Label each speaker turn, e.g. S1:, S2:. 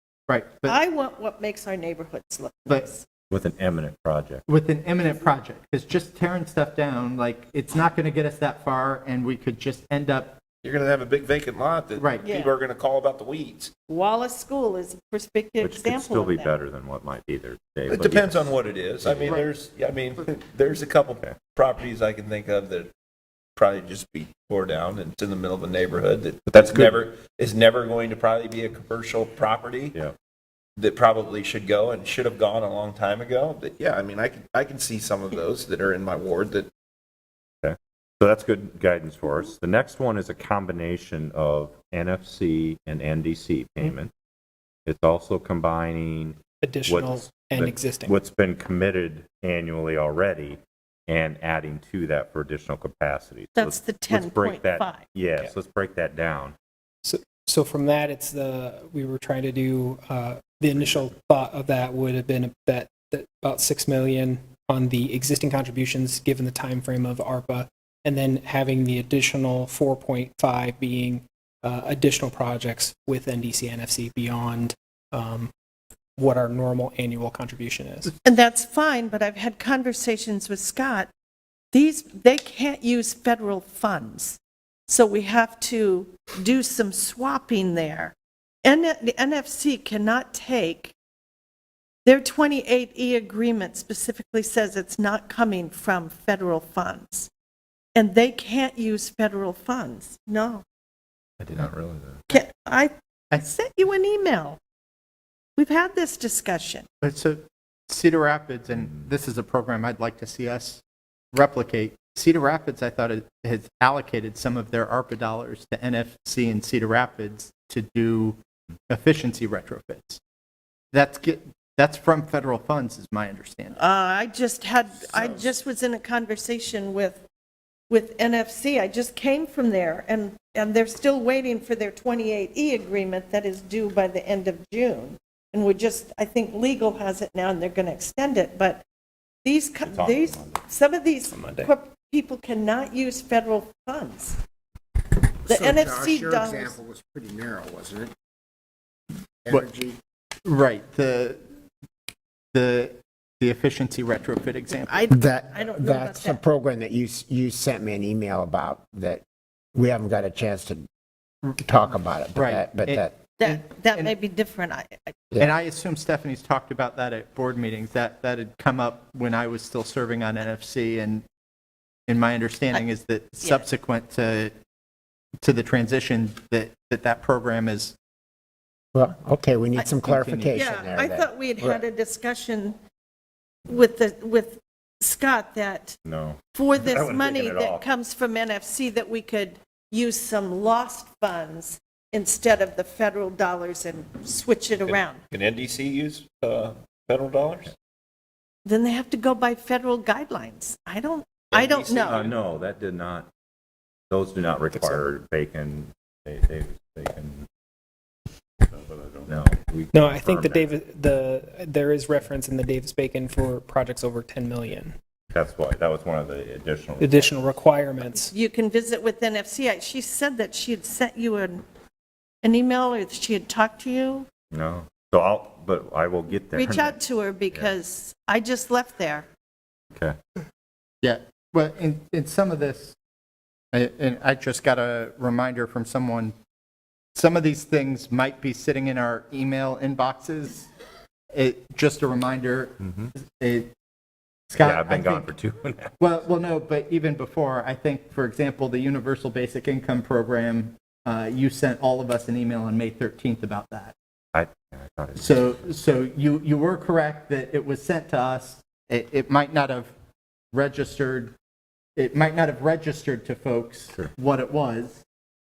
S1: Right, but
S2: I want what makes our neighborhoods look
S1: But-
S2: nice.
S3: with an eminent project.
S1: with an imminent project, because just tearing stuff down, like, it's not going to get us that far, and we could just end up,
S4: You're gonna have a big vacant lot that
S1: Right.
S2: Yeah.
S4: people are gonna call about the weeds.
S2: Wallace School is a perspicuous
S3: Which could
S2: example
S3: still
S2: of
S3: be
S2: that.
S3: better than what might be there today.
S4: It
S3: but
S4: depends
S3: yes.
S4: on what it is. I mean, there's, I mean, there's a couple properties I can think of that probably just be tore down and it's in the middle of a neighborhood that
S3: that's
S4: is
S3: good.
S4: never, is never going to probably be a commercial property
S3: Yeah,
S4: that probably should go and should have gone a long time ago. But yeah, I mean, I can, I can see some of those that are in my ward that
S3: so that's good guidance for us. The next one is a combination of NFC and NDC payment.
S2: Mm-hmm.
S3: It's also combining
S5: additional
S3: what's-
S5: and existing.
S3: What's been committed annually already and adding to that for additional capacity. So
S2: That's the
S3: let's- let's break that-
S2: 10.5.
S5: Okay.
S3: Yes, let's break that down.
S5: So, so from that, it's the, we were trying to do, uh, the initial thought of that would have been that, that about 6 million on the existing contributions, given the time frame of ARPA, and then having the additional 4.5 being, uh, additional projects with NDC NFC beyond, um, what our normal annual contribution is.
S2: And that's fine, but I've had conversations with Scott. These, they can't use federal funds. So we have to do some swapping there. And the NFC cannot take, their 28E agreement specifically says it's not coming from federal funds. And they can't use federal funds. No.
S4: I did not realize that.
S2: Can- I
S1: I-
S2: sent you an email. We've had this discussion.
S1: but so Cedar Rapids, and this is a program I'd like to see us replicate. Cedar Rapids, I thought, it has allocated some of their ARPA dollars to NFC and Cedar Rapids to do efficiency retrofits. That's, get that's from federal funds, is my understanding.
S2: Uh, I just had, I just was in a conversation with, with NFC. I just came from there, and, and they're still waiting for their 28E agreement that is due by the end of June. And we're just, I think legal has it now, and they're going to extend it, but these, co-
S3: It's on
S2: these,
S3: Monday.
S2: some of these
S3: On Monday.
S2: corp- people cannot use federal funds. The
S6: So, Josh,
S2: NFC
S6: your
S2: dollars.
S6: example was pretty narrow, wasn't it?
S1: What?
S6: Energy,
S1: Right, the, the, the efficiency retrofit example.
S2: I, I
S6: that,
S2: don't know about
S6: that's a
S2: that.
S6: program that you, s- you sent me an email about that we haven't got a chance to talk about it, but
S1: Right.
S6: that, but
S1: It-
S6: that,
S2: That, that may be different. I, I-
S1: And I assume Stephanie's talked about that at board meetings, that, that had come up when I was still serving on NFC, and, and my understanding is that subsequent to, to the transition, that, that that program is,
S6: well, okay, we need some
S1: Continue.
S6: clarification
S2: Yeah,
S6: there.
S2: I
S6: that-
S2: thought we had had a discussion with the, with Scott that
S3: No.
S2: for
S4: I
S2: this
S4: wouldn't have
S2: money
S4: taken it all.
S2: that comes from NFC, that we could use some lost funds instead of the federal dollars and switch it around.
S4: Can NDC use, uh, federal dollars?
S2: Then they have to go by federal guidelines. I don't, I don't
S4: NBC?
S2: know.
S3: Uh, no, that did not, those do not require bacon, they, they, they can. No. we
S5: No, I think the
S3: confirmed that.
S5: Davis, the, there is reference in the Davis-Bacon for projects over 10 million.
S3: That's why, that was one of the additional.
S5: Additional requirements
S2: You can visit with NFC. I- She said that she had sent you an, an email or that she had talked to you.
S3: No, so I'll, but I will get there.
S2: Reach out to her because I just left there.
S3: Okay,
S1: yeah, well, in, in some of this, I- and I just got a reminder from someone, some of these things might be sitting in our email inboxes. It, just a reminder, it,
S3: Mm-hmm.
S1: Scott,
S3: yeah, I've
S1: I
S3: been gone
S1: think-
S3: for two and a half.
S1: Well, well, no, but even before, I think, for example, the Universal Basic Income Program, uh, you sent all of us an email on May 13th about that.
S3: I, I thought it,
S1: So, so you, you were correct that it was sent to us. It, it might not have registered, it might not have registered to folks
S3: Sure.
S1: what it was.